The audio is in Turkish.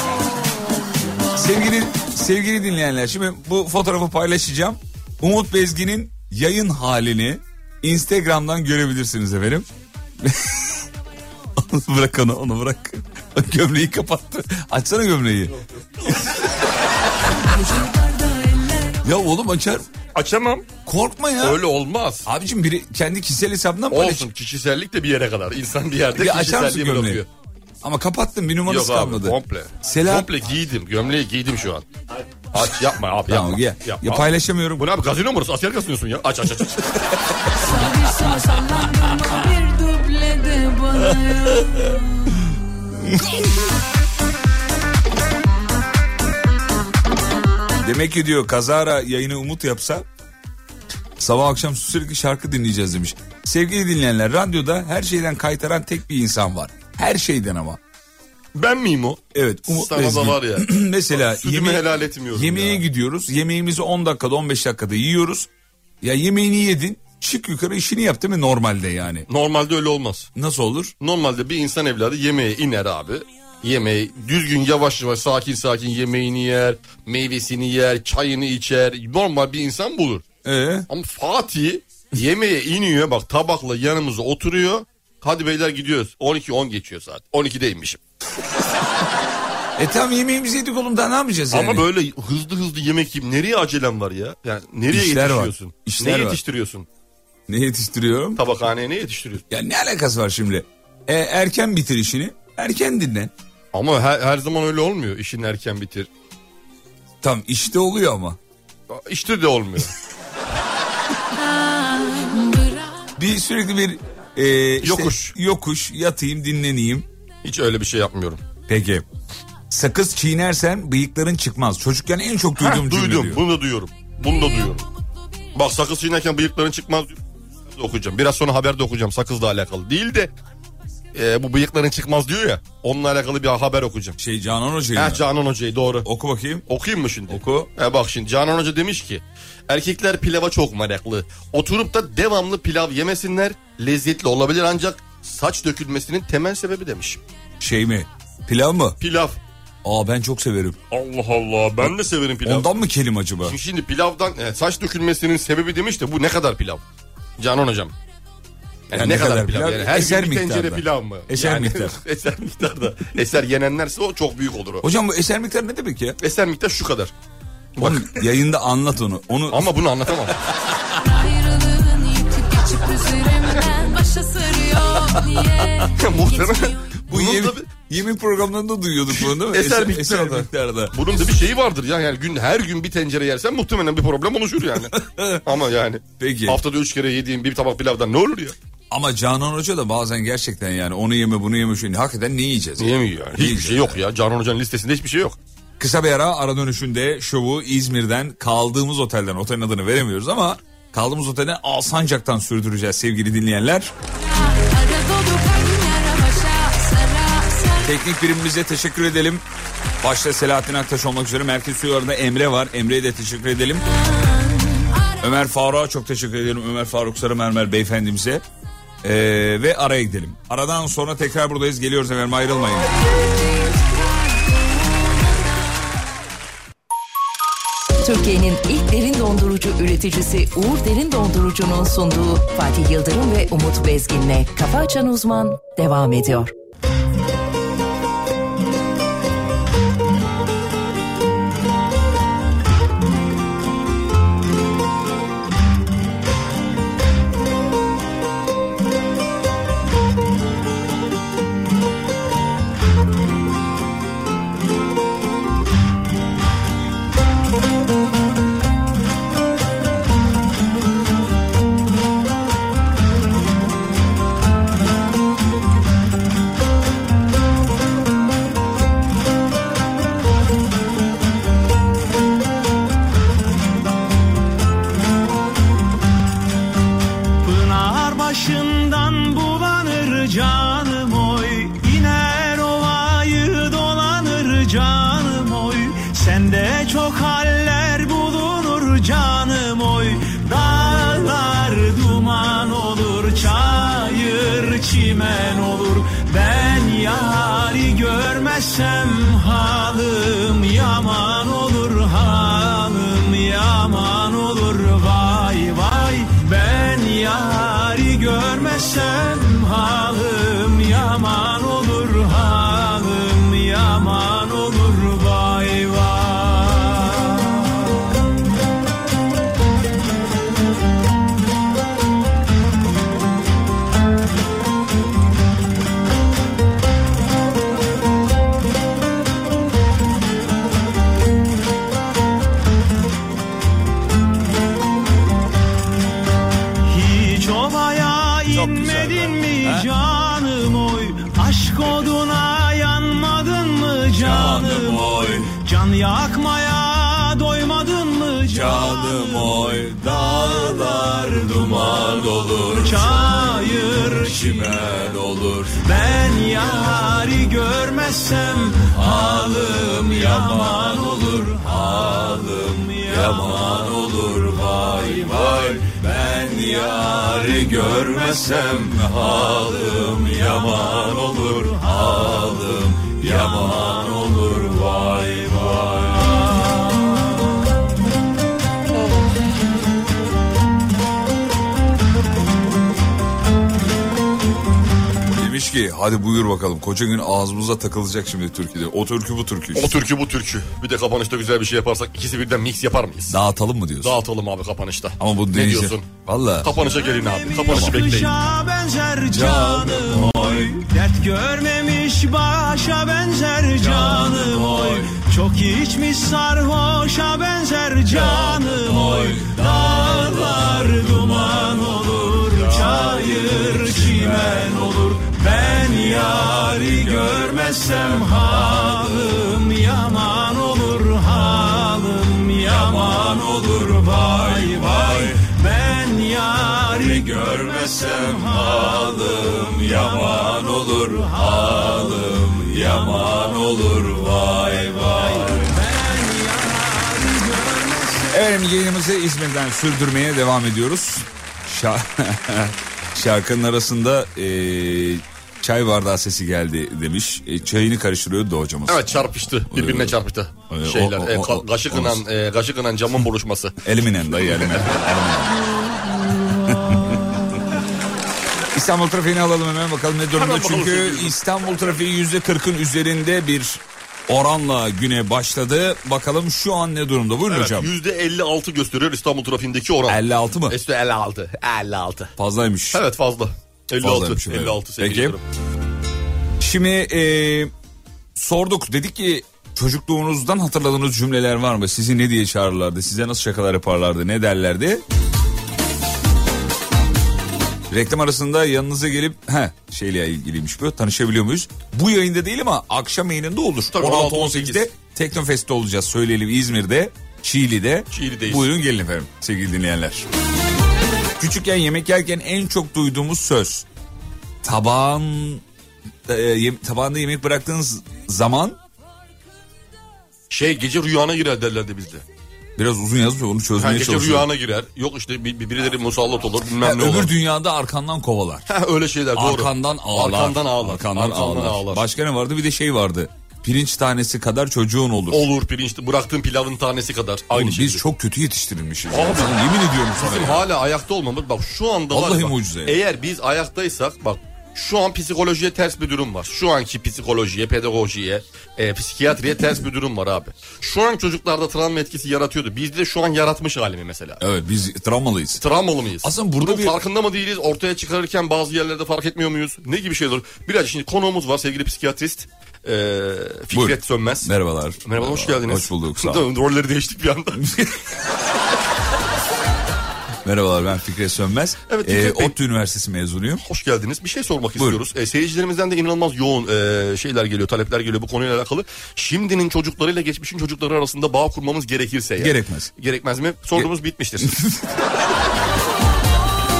sevgili sevgili dinleyenler şimdi bu fotoğrafı paylaşacağım. Umut Bezgin'in yayın halini Instagram'dan görebilirsiniz efendim. onu bırak onu onu bırak. Gömleği kapattı. Açsana gömleği. ya oğlum açar. Açamam. Korkma ya. Öyle olmaz. Abicim biri kendi kişisel hesabından paylaş. Olsun kişisellik de bir yere kadar. İnsan bir yerde Bir açar mısın kişiselliği gömleği? bırakıyor. Ama kapattım bir numarası Yok abi kalmadı. komple. Selahat- Komple giydim. Gömleği giydim şu an. Aç yapma abi Tamam, yapma. ya, yapma. ya paylaşamıyorum. Bu ne abi gazino mu burası? Asker kazanıyorsun ya. Aç aç aç. aç. Demek ki diyor kazara yayını Umut yapsa sabah akşam sürekli şarkı dinleyeceğiz demiş. Sevgili dinleyenler radyoda her şeyden kaytaran tek bir insan var. Her şeyden ama. ben miyim o? Evet Umut Sana da Bezgin. var ya. Mesela Sütümü helal etmiyorum yemeğe ya. gidiyoruz. Yemeğimizi 10 dakikada 15 dakikada yiyoruz. Ya yemeğini yedin çık yukarı işini yap değil mi normalde yani. Normalde öyle olmaz. Nasıl olur? Normalde bir insan evladı yemeğe iner abi. Yemeği düzgün yavaş yavaş sakin sakin yemeğini yer, meyvesini yer, çayını içer. Normal bir insan bulur. Ee, Ama Fatih yemeğe iniyor bak tabakla yanımıza oturuyor. Hadi beyler gidiyoruz. 12-10 geçiyor saat. 12'deymişim. e tam yemeğimizi yedik oğlum daha ne yapacağız yani? Ama böyle hızlı hızlı yemek yiyip nereye acelem var ya? Yani nereye İşler var. yetişiyorsun? İşler ne var. yetiştiriyorsun? Ne yetiştiriyorum? Tabakhaneye ne yetiştiriyorsun? Ya ne alakası var şimdi? E, erken bitir işini. Erken dinlen. Ama her, her zaman öyle olmuyor. İşin erken bitir. Tam işte oluyor ama. İşte de olmuyor. Bir sürekli bir e, işte Yokuş. yokuş yatayım dinleneyim. Hiç öyle bir şey yapmıyorum. Peki. Sakız çiğnersen bıyıkların çıkmaz. Çocukken en çok duyduğum Heh, cümle duydum. diyor. Bunu da duyuyorum. Bunu da duyuyorum. Bak sakız çiğnerken bıyıkların çıkmaz diyor. Sakız okuyacağım. Biraz sonra haberde okuyacağım sakızla alakalı. Değil de e, bu bıyıkların çıkmaz diyor ya. Onunla alakalı bir haber okuyacağım. Şey Canan Hoca'yı Heh, mı? Canan Hoca'yı doğru. Oku bakayım. Okuyayım mı şimdi? Oku. E bak şimdi Canan Hoca demiş ki erkekler pilava çok meraklı. Oturup da devamlı pilav yemesinler. Lezzetli olabilir ancak saç dökülmesinin temel sebebi demiş. Şey mi? Pilav mı? Pilav. Aa ben çok severim. Allah Allah ben de severim pilav. Ondan mı kelim acaba? Şimdi, şimdi pilavdan e, saç dökülmesinin sebebi demiş de bu ne kadar pilav? Canan Hocam. Yani Yani ne kadar, pilav? Yani her Eser gün bir tencere miktarda. pilav mı? Eser yani, miktar. eser miktarda. Eser yenenlerse o çok büyük olur o. Hocam bu eser miktarı ne demek ya? Eser miktar şu kadar. Oğlum, yayında anlat onu. Onu Ama bunu anlatamam. Ayrılığın yükü geçip üzerimden başa sarıyor niye? Muhtemelen bu bunun yem- da bir- yemin programlarında duyuyorduk bunu değil mi? Eser miktarda. eser miktarda. Bunun da bir şeyi vardır ya yani gün her gün bir tencere yersen muhtemelen bir problem oluşur yani. Ama yani Peki. haftada üç kere yediğim bir tabak pilavdan ne olur ya? Ama Canan Hoca da bazen gerçekten yani onu yeme bunu yeme şunu. Hakikaten ne yiyeceğiz? Niye mi yani? Hiçbir Yiyeceğiz. şey yok ya. Canan Hoca'nın listesinde hiçbir şey yok. Kısa bir ara ara dönüşünde şovu İzmir'den kaldığımız otelden otelin adını veremiyoruz ama kaldığımız otelde Alsancak'tan sürdüreceğiz sevgili dinleyenler. Ara dolu kalbimler başa sara sara Teknik birimimize teşekkür edelim. Başta Selahattin Aktaş olmak üzere merkez stüdyolarında Emre var. Emre'ye de teşekkür edelim. Ömer Faruk'a çok teşekkür edelim. Ömer Faruk Sarı Mermer beyefendimize. Ee, ve araya gidelim. Aradan sonra tekrar buradayız. Geliyoruz efendim ayrılmayın. Türkiye'nin ilk derin dondurucu üreticisi Uğur Derin Dondurucu'nun sunduğu Fatih Yıldırım ve Umut Bezgin'le Kafa Açan Uzman devam ediyor. Pınar başından bulanır canım oy İner ovayı dolanır canım oy Sende çok haller bulunur canım oy Dağlar duman olur çayır çimen olur Ben yari görmezsem halim yaman olur halim yaman olur vay vay ben yari görmesem halim yaman olur halim yaman olur vay vay. Hiç ovaya Çok güzel inmedin be. mi He? canım oy? Aşk oduna yanmadın mı canım oy? Can yakmaya doymadın mı canım oy? Dağlar duman olur, çayır çimen olur. Ben yari görmezsem halim yaman olur, halim yaman olur vay vay. Ben yari görmesem halim yaman olur halim yaman olur vay vay. Demiş ki hadi buyur bakalım koca gün ağzımıza takılacak şimdi türküde. O türkü bu türkü. O türkü bu türkü. Bir de kapanışta güzel bir şey yaparsak ikisi birden mix yapar mıyız? Dağıtalım mı diyorsun? Dağıtalım abi kapanışta. Ama bu ne deneyeceğim. diyorsun? Valla. Kapanışa gelin abi. Kapanışı bekleyin. Kışa benzer canım oy Dert görmemiş başa benzer canım oy Çok içmiş sarhoşa benzer canım oy Dağlar duman olur Çayır çimen olur Ben yari görmezsem halim yaman olur Halim yaman olur vay vay Ben yari görmesem halim yaman olur Halim yaman olur vay vay Efendim yayınımızı İzmir'den sürdürmeye devam ediyoruz. Şa- Şarkının arasında e, çay bardağı sesi geldi demiş. E, çayını karıştırıyordu da hocamız. Evet çarpıştı. Birbirine çarpıştı. Ee, Şeyler. o- o- e, ka- o- kaşı olmaz. kınan, e, kaşı kınan camın buluşması. Eliminen dayı eliminen. İstanbul trafiğini alalım hemen bakalım ne durumda. Hemen bakalım Çünkü sevgili. İstanbul trafiği yüzde kırkın üzerinde bir oranla güne başladı. Bakalım şu an ne durumda? Buyurun hocam. Yüzde 56 gösteriyor İstanbul trafiğindeki oran. 56 mı? Üstü 56. 56. Fazlaymış. Evet fazla. 56. Fazlaymış, evet. 56 sevgili Peki. Yıldırım. Şimdi e, sorduk dedik ki çocukluğunuzdan hatırladığınız cümleler var mı? Sizi ne diye çağırırlardı? Size nasıl şakalar yaparlardı? Ne derlerdi? Reklam arasında yanınıza gelip he şeyle ilgiliymiş bu tanışabiliyor muyuz? Bu yayında değil ama akşam yayınında olur. Tabii, 16-18'de Teknofest'te olacağız söyleyelim İzmir'de, Çiğli'de. Çiğli'deyiz. Buyurun gelin efendim sevgili dinleyenler. Küçükken yemek yerken en çok duyduğumuz söz. Tabağın e, yem- tabağında yemek bıraktığınız zaman Şey gece rüyana girer derlerdi bizde. biraz uzun yazıyor onu Ha, çözmeye gece çalışıyorum. rüyana girer. Yok işte bir, bir- birileri musallat olur Ha, bilmem ne öbür olur. dünyada arkandan kovalar. Ha, öyle şeyler doğru. Arkandan ağlar. Arkandan ağlar. Arkandan ağlar. Başka ne vardı? Bir de şey vardı. pirinç tanesi kadar çocuğun olur. Olur pirinçli bıraktığın pilavın tanesi kadar. Aynı Oğlum, şekilde. Biz çok kötü yetiştirilmişiz. Abi, Sana yemin ediyorum sana. Bizim ya. hala ayakta olmamız bak şu anda var Vallahi ya bak, mucize ya. Eğer biz ayaktaysak bak şu an psikolojiye ters bir durum var. Şu anki psikolojiye, pedagojiye, e, psikiyatriye ters bir durum var abi. Şu an çocuklarda travma etkisi yaratıyordu. Bizde şu an yaratmış halimi mesela. Evet biz travmalıyız. Travmalı mıyız? Aslında burada Bunun bir- farkında mı değiliz? Ortaya çıkarırken bazı yerlerde fark etmiyor muyuz? Ne gibi şeyler? Biraz şimdi konuğumuz var sevgili psikiyatrist. E, Fikret Buyurun. Sönmez. Merhabalar. Merhaba, hoş geldiniz. Hoş bulduk sağ ol. Rolleri değiştik bir anda. Merhabalar ben Fikret Sönmez. Evet, Ee, Fikret Bey. ODTÜ Üniversitesi mezunuyum. Hoş geldiniz. Bir şey sormak Buyurun. istiyoruz. E, seyircilerimizden de inanılmaz yoğun e, şeyler geliyor, talepler geliyor bu konuyla alakalı. Şimdinin çocuklarıyla geçmişin çocukları arasında bağ kurmamız gerekirse yani. Gerekmez. Gerekmez mi? Sorduğumuz bitmiştir.